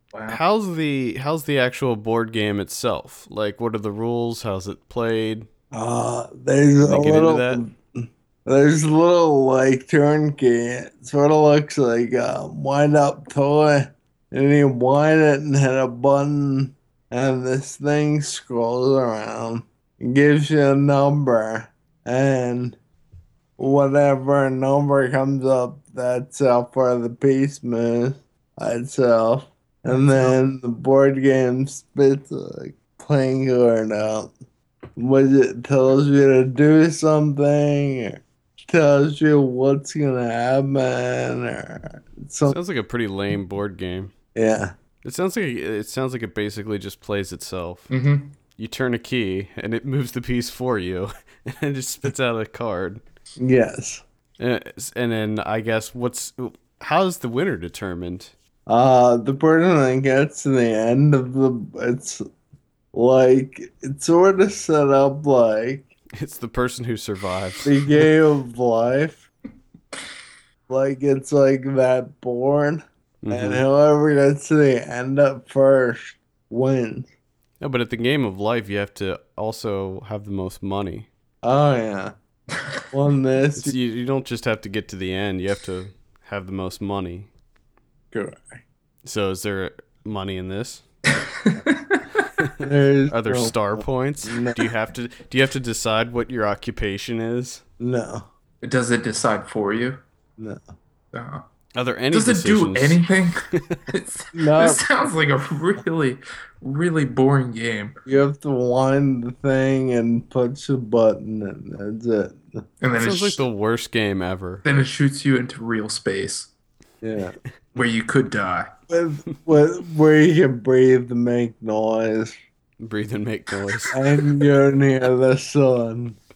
Wow. How's the how's the actual board game itself? Like, what are the rules? How's it played? Uh, there's They a get into little, that? there's a little like turnkey. It sort of looks like a wind up toy, and you wind it and hit a button, and this thing scrolls around, and gives you a number, and whatever number comes up, that's how far the piece moves itself, and then the board game spits a playing card out was it tells you to do something or tells you what's gonna happen or something Sounds like a pretty lame board game. yeah It sounds like it sounds like it basically just plays itself. hmm You turn a key and it moves the piece for you, and it just spits out a card. yes And it's- and then I guess what's how's the winner determined? uh the person that gets to the end of the it's like it's sort of set up like It's the person who survives. the game of life like it's like that board and Mhm. whoever gets to the end up first wins No, but at the game of life, you have to also have the most money. oh yeah won this It's, you, you don't just have to get to the end; you have to have the most money. Correct. So, is there money in this? There's Are there no- star points? Do you have to do you have to decide what your occupation is? No, Does it decide for you? no. Uh, Are there any does it do decisions? anything? It's- No. This sounds like a really, really boring game. You have to wind the thing and punch a button, and that's it. And then it, Sounds like sh- the worst game ever. then it shoots you into real space Yeah. where you could die. With, with, where you can breathe and make noise, Breathe and make noise. and you're near the sun.